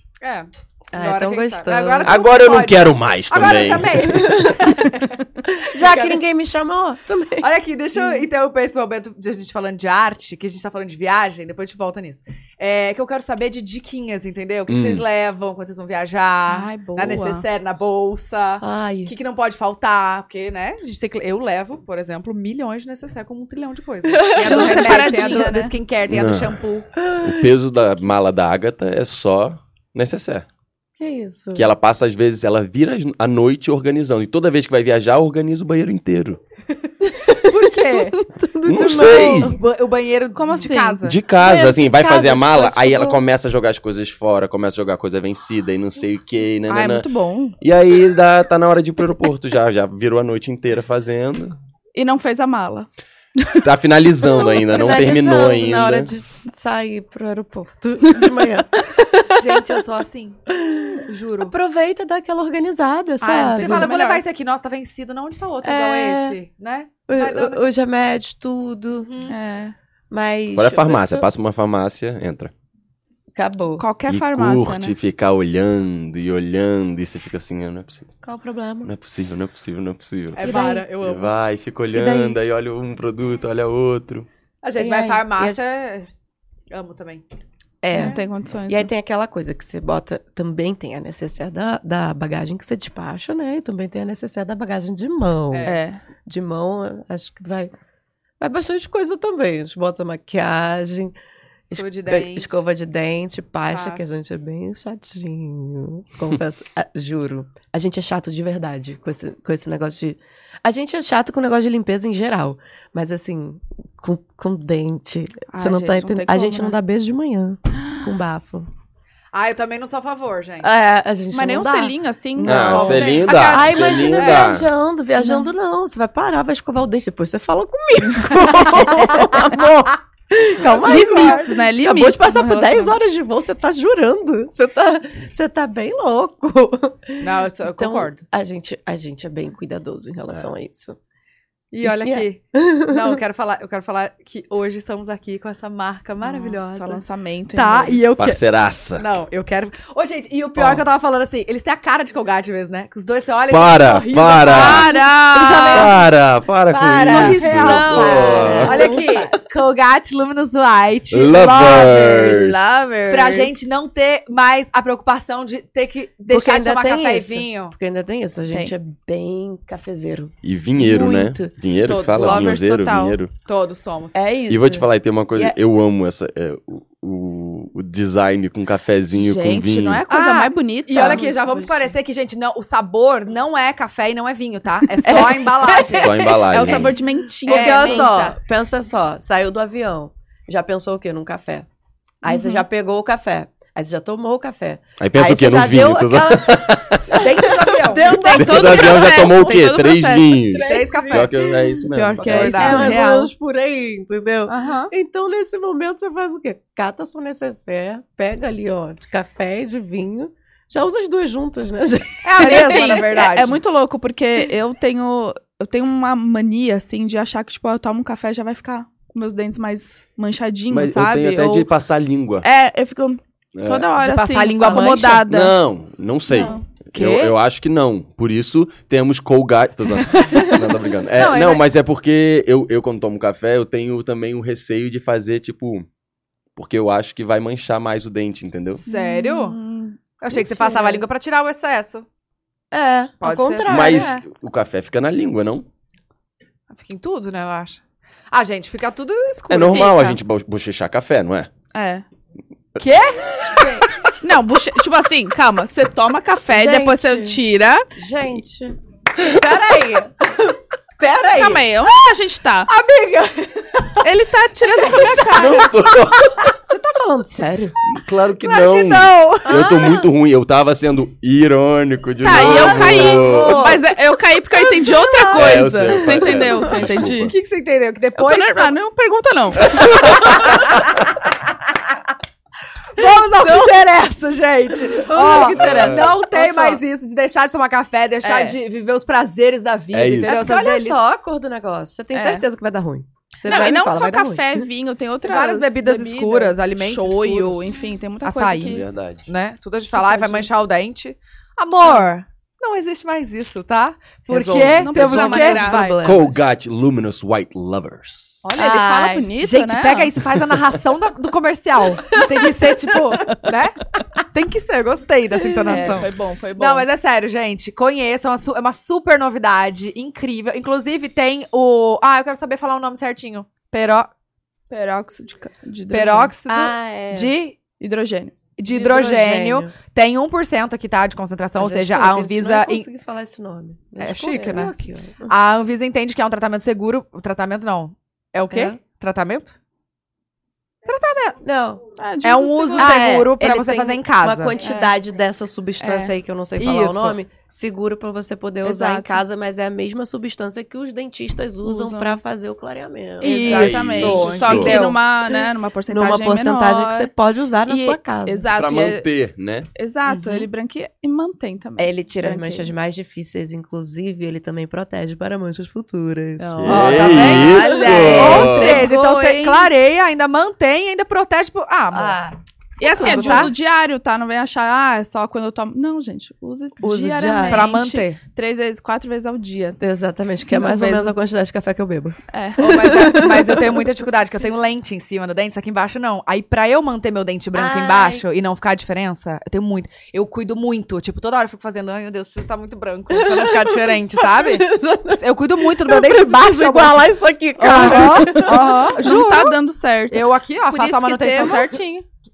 é. Ah, Agora, tão quem sabe? gostoso. Agora, tudo Agora eu não pode. quero mais Agora também. eu também. Já que ninguém me chamou, também. Olha aqui, deixa eu interromper esse momento de a gente falando de arte, que a gente tá falando de viagem, depois a gente volta nisso. É, que eu quero saber de diquinhas, entendeu? O que, que Hum. vocês levam quando vocês vão viajar, Ai, Ah, boa. na necessaire, na bolsa. Ai. O que, que não pode faltar? Porque, né? A gente tem que- eu levo, por exemplo, milhões de necessaire como um trilhão de coisas. Tem a do remédio, tem Tudo a do, separadinho, do né? skincare, tem a do Não. shampoo. O peso da mala da Agatha é só necessaire. Que isso? Que ela passa, às vezes, ela vira as- a noite organizando. E toda vez que vai viajar, organiza o banheiro inteiro. Por quê? não sei. O ba- O banheiro Como de assim? casa. De casa, Banheiro assim, de vai casa, fazer a as mala, coisas aí ela como- começa a jogar as coisas fora, começa a jogar coisa vencida e não sei o que, e Ah, é nananã. muito bom. E aí dá, tá na hora de ir pro aeroporto já, já virou a noite inteira fazendo. E não fez a mala. Tá finalizando ainda, não terminou ainda. Na hora de sair pro aeroporto de manhã. Gente, eu sou assim. Juro. Aproveita e dá aquela organizada, Ah, sabe? Você Coisa fala, eu vou melhor. levar esse aqui. Nossa, tá vencido. Não, onde tá o outro? Igual É. esse, né? vai dando- O- o- Os remédios, tudo. É. Mas. Fora a farmácia, passa uma farmácia, entra. Acabou. Qualquer e farmácia, curte né? ficar olhando e olhando, e você fica assim, ah, não é possível, Qual o problema? não é possível, não é possível, não é possível. É E daí? vara, eu E amo. vai, fica olhando, aí olha um produto, olha outro. A gente E vai aí? farmácia. é, Amo também. Não É. tem condições. E aí né? tem aquela coisa que você bota, também tem a necessaire da, da bagagem que você despacha, né? E também tem a necessaire da bagagem de mão. É. É. De mão, acho que vai. Vai bastante coisa também. A gente bota maquiagem, Escova de Bem, dente. Escova de dente, pasta, Pasta. que a gente é bem chatinho. Confesso, Ah, juro. A gente é chato de verdade com esse, com esse negócio de. A gente é chato com o negócio de limpeza em geral. Mas assim, com, com dente. você Ai, não gente, tá não entendendo. tem a como, gente não né? dá beijo de manhã com bafo. Ah, eu também não sou a favor, gente. É, a gente Mas não nem um dá. selinho assim. Não, né? Ah, selinho A dá. cara- Ah, selinho imagina dá. viajando, viajando não. Você vai parar, vai escovar o dente, depois você fala comigo. Amor, calma aí, cara. Limites, né? Limites. Acabou de passar no por 10 relacionamento. horas de voo, você tá jurando. Você tá, você tá bem louco. Não, eu, sou- eu Então, concordo. A gente, a gente é bem cuidadoso em relação É. a isso. E olha isso é. aqui. Não, eu quero falar, eu quero falar que hoje estamos aqui com essa marca maravilhosa. Nossa, lançamento. então. tá, e eu quero. Parceiraça. Não, eu quero. Ô, gente, e o pior Ó. que eu tava falando assim, eles têm a cara de Colgate mesmo, né? Que os dois você olha Para, e Ah, para. Para! Para, para com Para, isso. real, pô. para. Olha aqui, Colgate Luminous White. Lovers. Lovers. Pra gente não ter mais a preocupação de ter que Porque deixar de ainda tomar tem café isso. e vinho. Porque ainda tem isso, a gente é bem cafezeiro. E vinheiro, né? Muito. Dinheiro que Todos fala? lovers Vinheiro, total. vinheiro. Todos somos. É isso. E vou te falar, e tem uma coisa, E é- eu amo essa, é, o- o, o design com cafezinho, com vinho. Gente, não é a coisa Ah, mais bonita. E olha aqui, já vamos esclarecer que, gente, não, o sabor não é café e não é vinho, tá? É só a embalagem. Só a embalagem. É o sabor de mentinha. Porque É, olha menta. só, pensa só, saiu do avião, já pensou o quê? Num café. Aí você Uhum. já pegou o café. Aí você já tomou o café. Aí pensa aí o quê? você já No vinho. deu tu- aquela... Dentro do avião. deu Tem Dentro todo do o avião já processo, tomou o tem quê? todo o Três processo. vinhos. Três Pior cafés. que é isso mesmo. Pior que é verdade. isso. É mais ou Surreal. menos por aí, entendeu? Aham. Então, nesse momento, você faz o quê? Cata sua necessaire, pega ali, ó, de café e de vinho. Já usa as duas juntas, né, gente? É a Porque, mesma, assim, na verdade. É, é muito louco, porque eu tenho. Eu tenho uma mania, assim, de achar que, tipo, eu tomo um café já vai ficar com meus dentes mais manchadinhos, Mas eu sabe? tenho até Ou- de passar a língua. É, eu fico É. toda hora passar assim, a língua mancha? acomodada. Não, não sei. Não. Quê? Eu, eu acho que não. Por isso, temos Colgate. Tô zoando. não, tô brincando. É, Não, é não, ver- mas é porque eu, eu, quando tomo café, eu tenho também o receio de fazer, tipo, Porque eu acho que vai manchar mais o dente, entendeu? Sério? Hum, Eu achei que você Mentira. passava a língua pra tirar o excesso. É, Pode ao ser assim. contrário. Mas é. o café fica na língua, não? Fica em tudo, né, eu acho. Ah, gente, fica tudo escuro. É normal a fica. gente bo- bochechar café, não é? É. Quê? Gente, Não, buche... tipo assim, calma. Você toma café, Gente. depois você tira. Gente, peraí. Peraí. Calma aí, onde que a gente tá? Amiga, Ele tá tirando com a minha cara. Não, tô, você tá falando sério? claro que não. Não. Eu tô muito ruim, eu tava sendo irônico de Tá, novo. e eu caí. Pô. Mas é- eu caí porque eu entendi outra É, eu coisa. sei, eu você sei. entendeu o que eu Desculpa. entendi? O que, que você entendeu? Que Eu tô depois. nervosa. Não é pergunta, não. Vamos ao que interessa, gente. Ó, que interessa. Não tem Olha só. mais isso de deixar de tomar café, deixar É. de viver os prazeres da vida, É isso. entendeu? É Essas olha delícias. só a cor do negócio. Você tem É. certeza que vai dar ruim. Você Não, vai e me não fala, só vai dar ruim. café, vinho, tem outras Várias bebidas escuras, alimentos Shoyu, escuros. enfim, tem muita Açaí. coisa que... Verdade. né? Tudo a gente falar e vai manchar o dente. Amor, não existe mais isso, tá? Porque Resolve. Não temos precisa o quê? mascarar. Vai. É Colgate Luminous White Lovers. Olha, ele fala Ai, bonito, Gente, né? pega isso, faz a narração da- do comercial. Tem que ser, tipo, né? Tem que ser, eu gostei dessa entonação. É, foi bom, foi bom. Não, mas é sério, gente. Conheçam, a su- é uma super novidade, incrível. Inclusive, tem o. Ah, eu quero saber falar o nome certinho. Pero... Peróxido de... ca- de hidrogênio. Peróxido Ah, é. de... Hidrogênio. de hidrogênio. Tem 1% aqui, tá? De Ah, concentração, ou é seja, a Anvisa. Eu não consegui falar esse nome. É chique, né? Aqui, ó. A Anvisa entende que é um tratamento seguro. O tratamento não. É o quê? É. Tratamento? Não. É um uso Ah, é. Ah, seguro pra Ele você tem fazer em casa. É. Uma quantidade dessa substância aí que eu não sei falar Isso. o nome, seguro pra você poder usar Exato. em casa, mas é a mesma substância que os dentistas usam, Usam. pra fazer o clareamento. Exatamente. Isso, Só que entendeu? numa, né, numa porcentagem Numa porcentagem menor. que você pode usar na E- sua casa. Exato. Pra e é- manter, né? Exato, Uhum. É, ele branqueia e mantém também. Ele tira as Branquinho. manchas mais difíceis, inclusive, ele também protege para manchas futuras. Ó. Ó, tá Ei, vendo? isso! Olha aí. Ou seja, Pegou, então você hein? clareia, ainda mantém, ainda protege. Pro... Ah, amor. Ah, E assim, é de Tá? uso diário, tá? Não vem achar, ah, é só quando eu tomo. Não, gente, use Use diário. diariamente. pra manter. Três vezes, quatro vezes ao dia. exatamente, que é Sim, mais ou mas- menos a quantidade de café que eu bebo. É. Ô, mas, mas eu tenho muita dificuldade, que eu tenho lente em cima do dente, só que embaixo não. Aí pra eu manter meu dente branco Ai. embaixo e não ficar a diferença, eu tenho muito. Eu cuido muito. Tipo, toda hora eu fico fazendo, ai meu Deus, precisa estar muito branco pra não ficar diferente, sabe? Eu cuido muito do meu dente baixo. eu gosto. isso aqui, Aham, aham, Não juro. tá dando certo. Eu aqui, ó, Por faço isso a que manutenção temos- certinho.